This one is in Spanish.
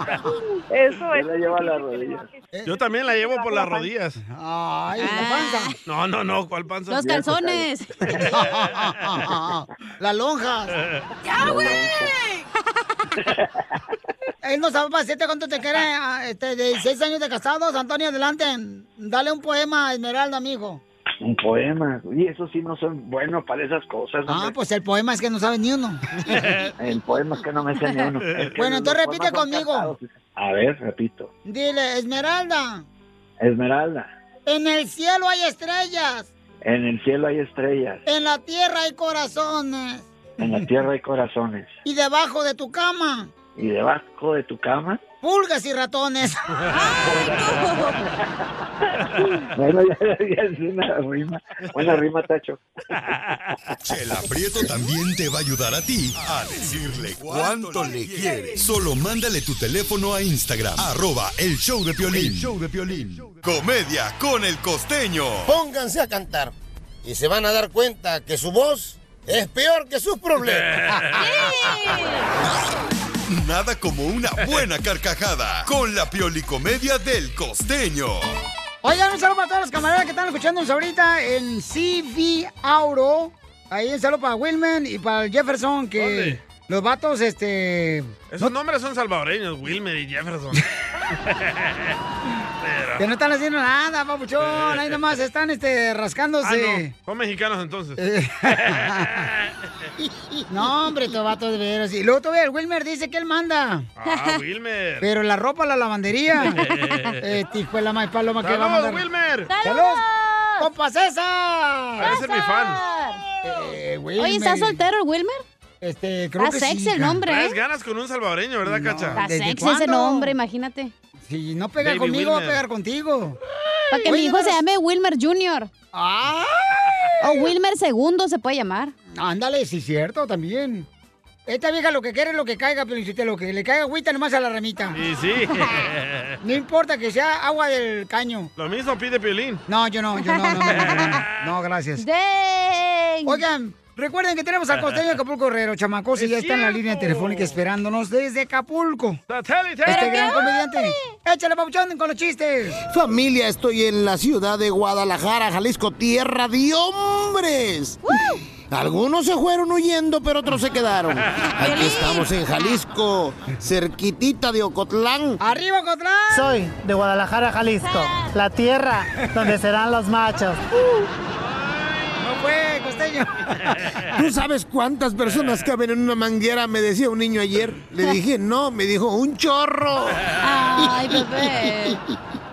Eso Yo la llevo a las rodillas. Yo también la llevo por las rodillas. Ah, Ay, la Ah. panza. No, no, no, ¿cuál panza? Ah. Los calzones. pues, Las lonjas. ¡Ya, güey! Él no sabe, paciente, cuánto te quiere. ah, Este, de 16 años de casados, Antonio, adelante. Dale un poema a Esmeralda, amigo. Un poema. Y eso sí no son buenos para esas cosas. Ah, pues el poema es que no sabes ni uno. El poema es que no me sé ni uno. Es que Bueno, los entonces repite poemas son conmigo. casados. A ver, repito. Dile, Esmeralda, Esmeralda, en el cielo hay estrellas En el cielo hay estrellas, En la tierra hay corazones. en la tierra hay corazones. Y debajo de tu cama, Y debajo de tu cama. pulgas y ratones. Bueno, ya, ya es una rima. Buena rima, Tacho. Chela Prieto también te va a ayudar a ti a decirle cuánto le quieres. Solo mándale tu teléfono a Instagram, arroba el show de Piolín. El show de Oh. Comedia con el costeño. Pónganse a cantar y se van a dar cuenta que su voz es peor que sus problemas. Nada como una buena carcajada con la piolicomedia del costeño. Oigan, un saludo para todos los camaradas que están escuchándonos ahorita en CV Auro. Ahí un saludo para Wilman y para el Jefferson, que ¿Dónde? los vatos, este. Esos nombres son salvadoreños, Wilmer y Jefferson. Pero- Que no están haciendo nada, papuchón. Ahí nomás están este, Ah, rascándose. no, son mexicanos entonces. Eh. no. hombre, estos vatos de veras. Y luego todavía el Wilmer dice que él manda. Ah, Wilmer. Pero la ropa a la lavandería. este hijo de la más paloma que va a mandar. ¡Saludos, Wilmer! ¡Saludos! ¡Compa César! Parece mi fan. Eh, Wilmer. Oye, ¿estás soltero el Wilmer? Este, creo Está que sexy sí, el hija. nombre, Traes ¿eh? ganas con un salvadoreño, ¿verdad, Cacha? Está sexy ese nombre, imagínate. Si no pega Baby conmigo, va a Wilmer. pegar contigo. Para que mi hijo se llame Wilmer Jr. O Wilmer II se puede llamar. Ándale, sí, cierto, también. Esta vieja lo que quiere es lo que caiga, pero lo que le caiga agüita nomás a la ramita. Y sí. No importa que sea agua del caño. Lo mismo pide Piolín. No, yo no, yo no, no, no, no, no. No, gracias. Oigan, recuerden que tenemos al costeño de Acapulco Herrero, chamacos, y ya está en la línea telefónica esperándonos desde Acapulco. ¡Satélite! Este gran comediante. Échale, papuchón, con los chistes. Familia, estoy en la ciudad de Guadalajara, Jalisco, tierra de hombres. Algunos se fueron huyendo, pero otros se quedaron. Aquí estamos en Jalisco, cerquitita de Ocotlán. ¡Arriba, Ocotlán! Soy de Guadalajara, Jalisco, la tierra donde serán los machos. No fue, costeño. ¿Tú sabes cuántas personas caben en una manguera? Me decía un niño ayer. Le dije, no, me dijo, un chorro. Ay, bebé.